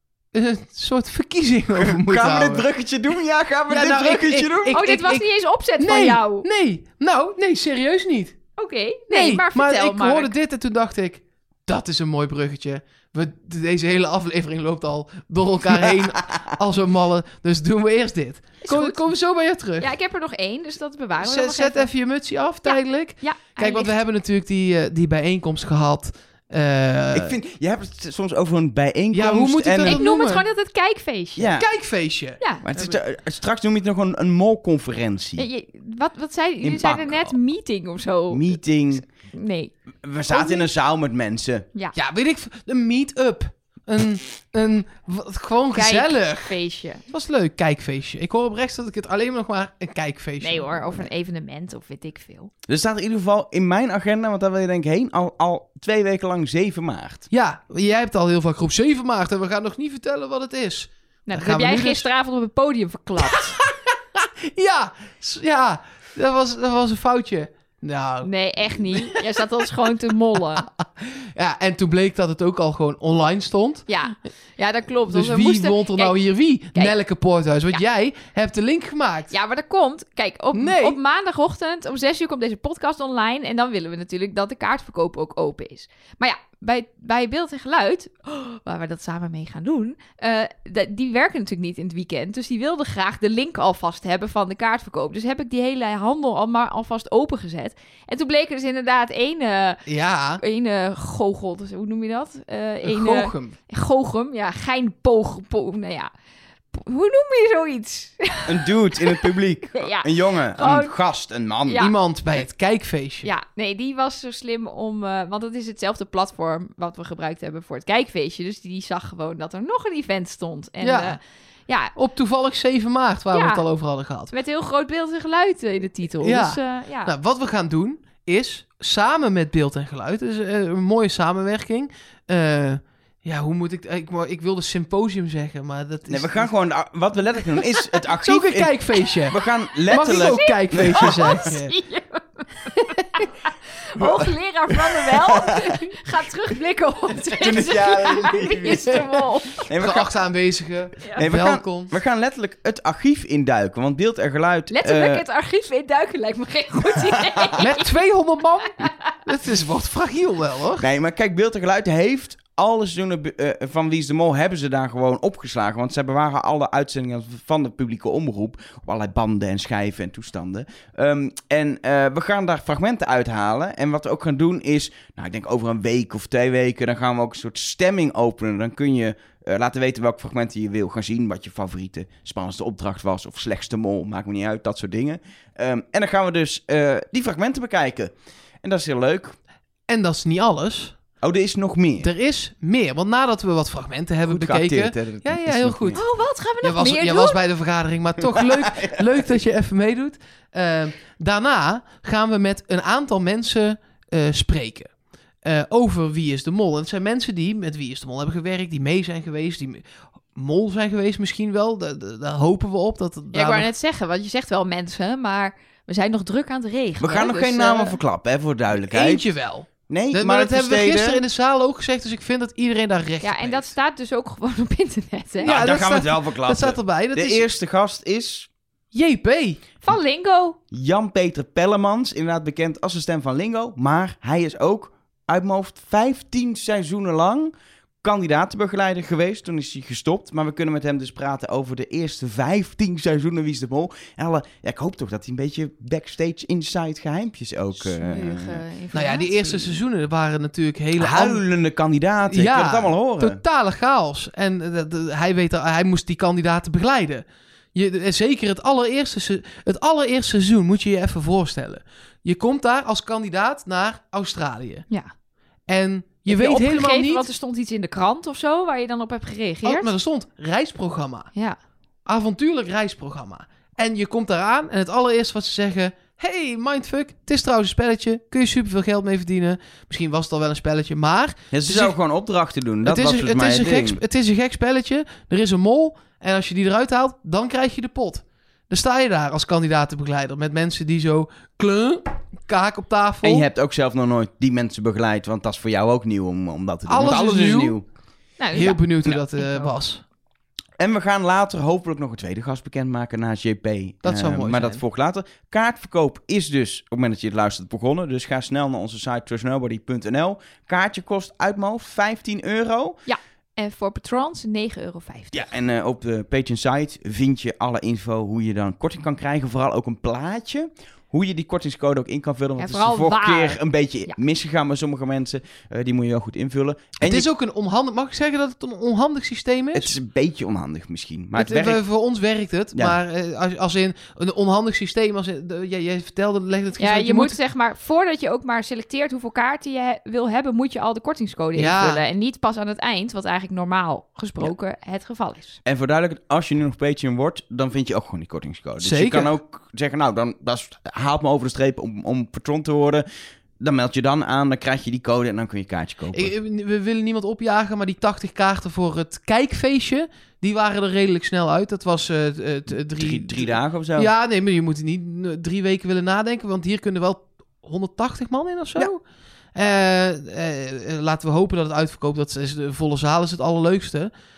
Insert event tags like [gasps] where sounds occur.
een soort verkiezing over moeten gaan we houden. dit bruggetje doen? Ja, gaan we Ja, dit nou, bruggetje ik- doen? ik- oh, dit was ik- niet eens opzet van jou. nee, nou, nee, serieus niet. Oké, nee, Nee, maar vertel ik hoorde dit en toen dacht ik, dat is een mooi bruggetje. We, deze hele aflevering loopt al door elkaar [laughs] heen als een malle. Dus doen we eerst dit. Kom, komen we zo bij je terug. Ja, ik heb er nog één, dus dat bewaren we dan zet, nog zet even je mutsje af, tijdelijk. Ja, Kijk, want we hebben natuurlijk die, eh, die bijeenkomst gehad. Eh, ik vind, je hebt het soms over een bijeenkomst Ja, hoe moet ik en dat. Ik noem het gewoon altijd kijkfeestje. Ja, Kijkfeestje. Ja. maar het is te- straks noem je het nog een, een molconferentie. Ja, wat, wat zei jullie? Zeiden net meeting of zo. Meeting. Nee. We zaten in een zaal met mensen. Ja. Ja, weet ik. Een meet-up. Een, een, wat- gewoon gezellig. Feestje. Het was leuk, kijkfeestje. Ik hoor oprecht dat ik het alleen nog maar een kijkfeestje Nee hoor, over een evenement of weet ik veel. Er staat in ieder geval in mijn agenda, want daar wil je denk ik heen, al, al twee weken lang 7 maart. Ja, jij hebt al heel vaak groep 7 maart en we gaan nog niet vertellen wat het is. Nou, dat heb jij dus- gisteravond op het podium verklapt. [laughs] Ja, ja, dat was, dat was een foutje. Nou, nee, echt niet. Jij zat ons gewoon te mollen. [laughs] ja, en toen bleek dat het ook al gewoon online stond. Ja, ja dat klopt. Dus wie moesten... wond er Kijk, nou hier wie? kijk. Poorthuis, want Ja. jij hebt de link gemaakt. Ja, maar dat komt. Kijk, op, Nee. op maandagochtend om 6 uur komt deze podcast online. En dan willen we natuurlijk dat de kaartverkoop ook open is. Maar ja, bij, bij beeld en geluid, oh, [gasps] waar we dat samen mee gaan doen, eh, die werken natuurlijk niet in het weekend. Dus die wilden graag de link alvast hebben van de kaartverkoop. Dus heb ik die hele handel al maar alvast opengezet. En toen bleek er dus inderdaad één, eh Ja, één eh, goochel, dus hoe noem je dat? Eh een één, goochem. Goochem, ja, geinpoog, po- nou ja. Hoe noem je zoiets? Een dude in het publiek. [laughs] Ja. Een jongen, Gewoon- een gast, een man. Ja. Iemand bij het kijkfeestje. Ja, nee, die was zo slim om... eh, want het is hetzelfde platform wat we gebruikt hebben voor het kijkfeestje. Dus die, die zag gewoon dat er nog een event stond. En Ja. ja, ja Op toevallig 7 maart, waar we het al over hadden gehad. met heel groot beeld en geluid eh, in de titel. Ja. Dus eh, ja. Nou, wat we gaan doen is samen met beeld en geluid, dus eh, een mooie samenwerking. Ja, hoe moet ik, ik, ik wilde symposium zeggen, maar dat is. Nee, we gaan gewoon, de- wat we letterlijk doen is het [laughs] Het is archief... ook een in- kijkfeestje. we gaan Mag ik letterlijk... ook kijkfeestje zeggen? Zie je? Hoogleraar Van der Wel [laughs] gaat terugblikken op Toen 20 het jaar [laughs] de Mol. De Nee, we gaan, acht aanwezigen, nee, we, gaan, welkom. we gaan letterlijk het archief induiken, want beeld en geluid... Letterlijk eh, het archief induiken lijkt me geen goed idee. Met 200 man? Het is, wordt fragiel wel, hoor. Nee, maar kijk, beeld en geluid heeft alle seizoenen eh, van Wie is de Mol hebben ze daar gewoon opgeslagen. Want ze bewaren alle uitzendingen van de publieke omroep op allerlei banden en schijven en toestanden. Ehm, en eh, we gaan daar fragmenten uithalen. En wat we ook gaan doen is, nou ik denk over een week of twee weken, dan gaan we ook een soort stemming openen. Dan kun je eh, laten weten welke fragmenten je wil gaan zien. Wat je favoriete spannendste opdracht was of slechtste mol, maakt me niet uit, dat soort dingen. Ehm, en dan gaan we dus eh, die fragmenten bekijken. En dat is heel leuk. En dat is niet alles. Oh, er is nog meer. Er is meer, want nadat we wat fragmenten hebben Goed bekeken... hè, Ja, ja, heel goed. meer. Oh, wat gaan we nog was, meer jij doen? was bij de vergadering, maar toch leuk, [laughs] leuk dat je even meedoet. Eh, daarna gaan we met een aantal mensen eh, spreken. eh, over Wie is de Mol. En het zijn mensen die met Wie is de Mol hebben gewerkt, die mee zijn geweest, die mol zijn geweest misschien wel. Daar, daar- daar hopen we op. Dat, Ja, ik wou nog- net zeggen, want je zegt wel mensen, maar we zijn nog druk aan het regelen. We gaan nog dus, geen namen eh, verklappen, hè, voor de duidelijkheid. Eentje wel. Nee, Dat, maar, dat hebben we gisteren in de zaal ook gezegd, dus ik vind dat iedereen daar recht Ja, en dat heeft. staat dus ook gewoon op internet, hè? Ja, Nou, dan dat gaan we het wel verklappen. Dat staat erbij. Dat de is eerste gast is JP. Van Lingo. Jan-Peter Pellemans, inderdaad bekend als de stem van Lingo. Maar hij is ook uit mijn hoofd 15 seizoenen lang kandidatenbegeleider geweest. Toen is hij gestopt. Maar we kunnen met hem dus praten over de eerste 15 [laughs] seizoenen Wie is de Mol. En alle, ja, ik hoop toch dat hij een beetje backstage inside geheimpjes ook... eh, Nou ja, die eerste seizoenen waren natuurlijk hele... Huilende kandidaten. Ja, ik wil het allemaal horen. Totale chaos. En eh, hij, weet, al- hij moest die kandidaten begeleiden. Je, zeker het allereerste, het allereerste seizoen moet je je even voorstellen. Je komt daar als kandidaat naar Australië. Ja. En je weet helemaal niet... Want er stond iets in de krant of zo waar je dan op hebt gereageerd. Oh, maar er stond reisprogramma. Ja. Avontuurlijk reisprogramma. En je komt daaraan en het allereerste wat ze zeggen... Hey, mindfuck, het is trouwens een spelletje. Kun je superveel geld mee verdienen. Misschien was het al wel een spelletje, maar... Ja, ze zou gewoon opdrachten doen. Dat het, is, was het, mij is een het gek, het is een gek spelletje. Er is een mol. En als je die eruit haalt, dan krijg je de pot. Dan sta je daar als kandidatenbegeleider. Met mensen die zo... Kleur, kaak op tafel. En je hebt ook zelf nog nooit die mensen begeleid. Want dat is voor jou ook nieuw om, om dat te doen. Alles is is nieuw. Nou, Heel ja. benieuwd hoe Ja, dat eh, was. En we gaan later hopelijk nog een tweede gast bekendmaken na JP. Dat zou Eh, mooi Maar zijn. dat volgt later. Kaartverkoop is dus, op het moment dat je het luistert, begonnen. Dus ga snel naar onze site trustnobody.nl. Kaartje kost uit mijn hoofd 15 euro. En voor patrons 9,50 euro. Ja, en eh, op de Patreon site vind je alle info hoe je dan korting kan krijgen. Vooral ook een plaatje. Hoe je die kortingscode ook in kan vullen. Want En het is de vooral vorige waar. keer een beetje Ja. misgegaan bij sommige mensen. Eh, die moet je wel goed invullen. En Het je- is ook een onhandig... Mag ik zeggen dat het een onhandig systeem is? het is een beetje onhandig misschien. Maar het, Het- werkt. Voor ons werkt het, Ja. maar eh, als, als in een onhandig systeem, als in, de- jij, jij vertelde, legde het Ja, je, moet, zeg maar, voordat je ook maar selecteert hoeveel kaarten je he- wil hebben, moet je al de kortingscode Ja. invullen. En niet pas aan het eind, wat eigenlijk normaal gesproken het geval is. En voor duidelijkheid, als je nu nog Patreon wordt, dan vind je ook gewoon die kortingscode. Dus je Zeker. kan ook zeggen, nou, dan dat is, haalt me over de streep om, om patron te worden. Dan meld je dan aan, dan krijg je die code en dan kun je een kaartje kopen. Ik- we willen niemand opjagen, maar die 80 kaarten voor het kijkfeestje, die waren er redelijk snel uit. Dat was eh, t- eh, t- drie, drie, drie dagen of zo. Ja, nee, maar je moet niet eh, drie weken willen nadenken, want hier kunnen wel 180 man in of zo. Eh, eh, eh, laten we hopen dat het uitverkoopt. Dat is de volle zaal is het allerleukste.